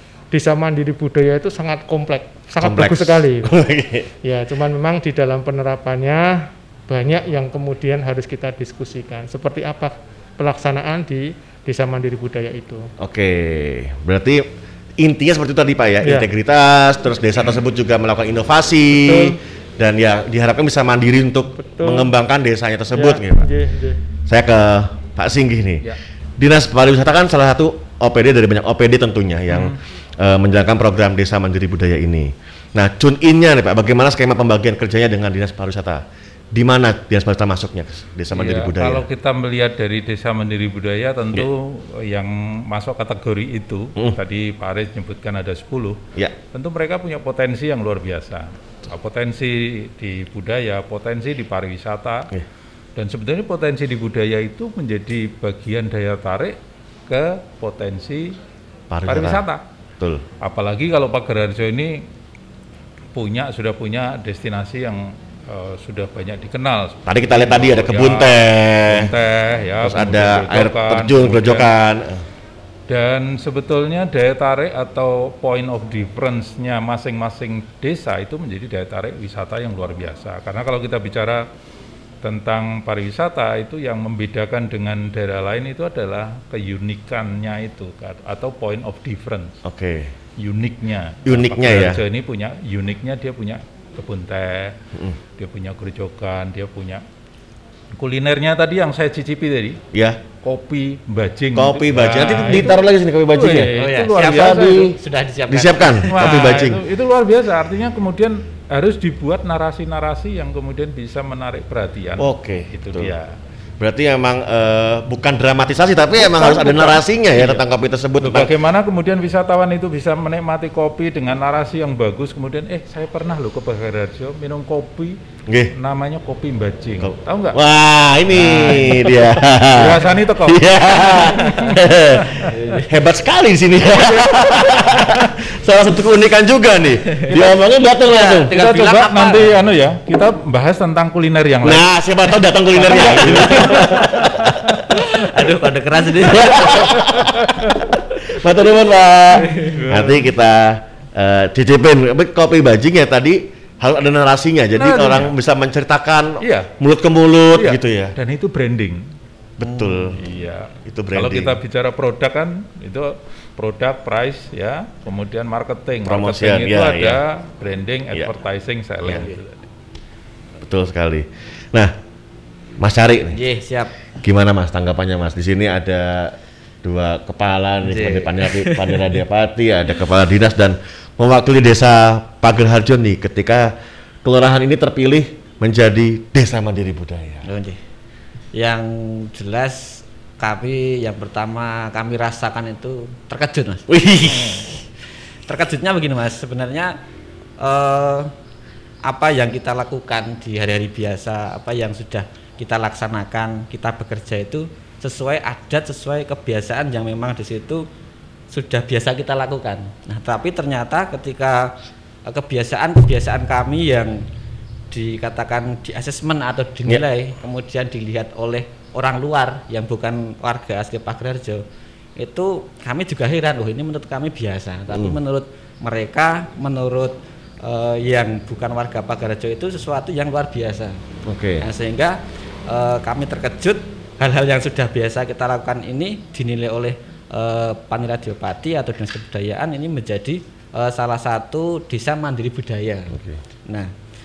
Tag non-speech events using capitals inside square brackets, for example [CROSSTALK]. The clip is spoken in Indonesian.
desa mandiri budaya itu sangat kompleks, sangat Kompleks. bagus sekali. [LAUGHS] Ya, cuman memang di dalam penerapannya banyak yang kemudian harus kita diskusikan. Seperti apa pelaksanaan di desa mandiri budaya itu. Oke, berarti intinya seperti itu tadi Pak ya, Ya. integritas, terus desa tersebut juga melakukan inovasi Betul. dan ya diharapkan bisa mandiri untuk Betul. mengembangkan desanya tersebut Ya, gitu Pak. nggih, nggih. Saya ke Pak Singgih nih. Ya. Dinas Pariwisata kan salah satu OPD dari banyak OPD tentunya yang eh, menjalankan program Desa Mandiri Budaya ini. Nah, tune in-nya nih Pak, bagaimana skema pembagian kerjanya dengan Dinas Pariwisata? Di mana Dinas Pariwisata masuknya Desa Mandiri Iya, Budaya? Kalau kita melihat dari desa mandiri budaya tentu yang masuk kategori itu Mm. tadi Pak Aris menyebutkan ada 10 Ya, tentu mereka punya potensi yang luar biasa Nah, potensi di budaya potensi di pariwisata Iya. dan sebetulnya potensi di budaya itu menjadi bagian daya tarik ke potensi pariwisata. pariwisata Betul. apalagi kalau Pak Gerarjo ini punya sudah punya destinasi yang eh, sudah banyak dikenal Tadi kita lihat tadi ada Ya, kebun teh, kebun teh ya terus ada air gerojokan, terjun, gerojokan. dan sebetulnya daya tarik atau point of difference-nya masing-masing desa itu menjadi daya tarik wisata yang luar biasa. Karena kalau kita bicara tentang pariwisata itu yang membedakan dengan daerah lain itu adalah keunikannya itu atau point of difference. Oke. Uniknya. Uniknya ya. Ini punya uniknya dia punya kebun teh, dia punya gerojokan, dia punya kulinernya tadi yang saya cicipi tadi. Ya. Kopi bajing. Kopi Itu- bajing. Nanti ditaruh lagi sini kopi bajingnya. Wih, Oh itu ya, luar siap, biasa di- itu. Sudah disiapkan. Disiapkan Wah, kopi bajing. Itu, itu luar biasa. Artinya kemudian harus dibuat narasi-narasi yang kemudian bisa menarik perhatian. Oke, itu betul. dia. Berarti emang eh, bukan dramatisasi tapi emang Bukan, harus ada narasinya ya Iya. tentang kopi tersebut. Loh, tentang- bagaimana kemudian wisatawan itu bisa menikmati kopi dengan narasi yang bagus kemudian eh saya pernah loh ke Bagararjo minum kopi Nggih. namanya kopi bajing. Ko- Tahu nggak? Wah, ini dia. Biasanya itu kok. Iya. [LAUGHS] Hebat sekali di sini. Salah satu keunikan juga nih. Dia omongnya datang langsung. tinggal Kita coba apa. nanti anu ya, kita bahas tentang kuliner yang lain. Nah, siapa tahu datang kulinernya. [LAUGHS] Aduh, kode keras ini. [LAUGHS] Matur nuwun, Pak. Nanti kita eh, cicipin Tapi kopi bajing ya tadi harus ada narasinya. Jadi Narasinya. orang bisa menceritakan Iya. mulut ke mulut Iya, gitu ya. Dan itu branding. Betul. Iya. Itu Kalau branding. kita bicara produk kan itu produk, price ya, kemudian marketing. Promotion, marketing itu ya, ada ya. branding, Iya. advertising, selling. Iya. gitu. Betul sekali. Nah, Mas Cari nih. Ye, siap. Gimana Mas tanggapannya Mas? Di sini ada dua kepala nih, seperti Paniradi, Paniradiapati, ada kepala dinas dan mewakili desa Pager Harjo nih ketika kelurahan ini terpilih menjadi desa mandiri budaya. Oh. Yang jelas kami yang pertama kami rasakan itu terkejut mas. Wih, [LAUGHS] Terkejutnya begini mas, sebenarnya eh, apa yang kita lakukan di hari-hari biasa, apa yang sudah kita laksanakan, kita bekerja itu sesuai adat, sesuai kebiasaan yang memang di situ sudah biasa kita lakukan. Nah, tapi ternyata ketika eh, kebiasaan-kebiasaan kami yang dikatakan di asesmen atau dinilai kemudian dilihat oleh orang luar yang bukan warga asli Pagerarjo itu kami juga heran loh ini menurut kami biasa tapi menurut mereka menurut eh, yang bukan warga Pagerarjo itu sesuatu yang luar biasa Oke. Nah, sehingga eh, kami terkejut hal-hal yang sudah biasa kita lakukan ini dinilai oleh eh, Paniradiopati atau Dinas Kebudayaan ini menjadi eh, salah satu desa mandiri budaya. Oke. Nah,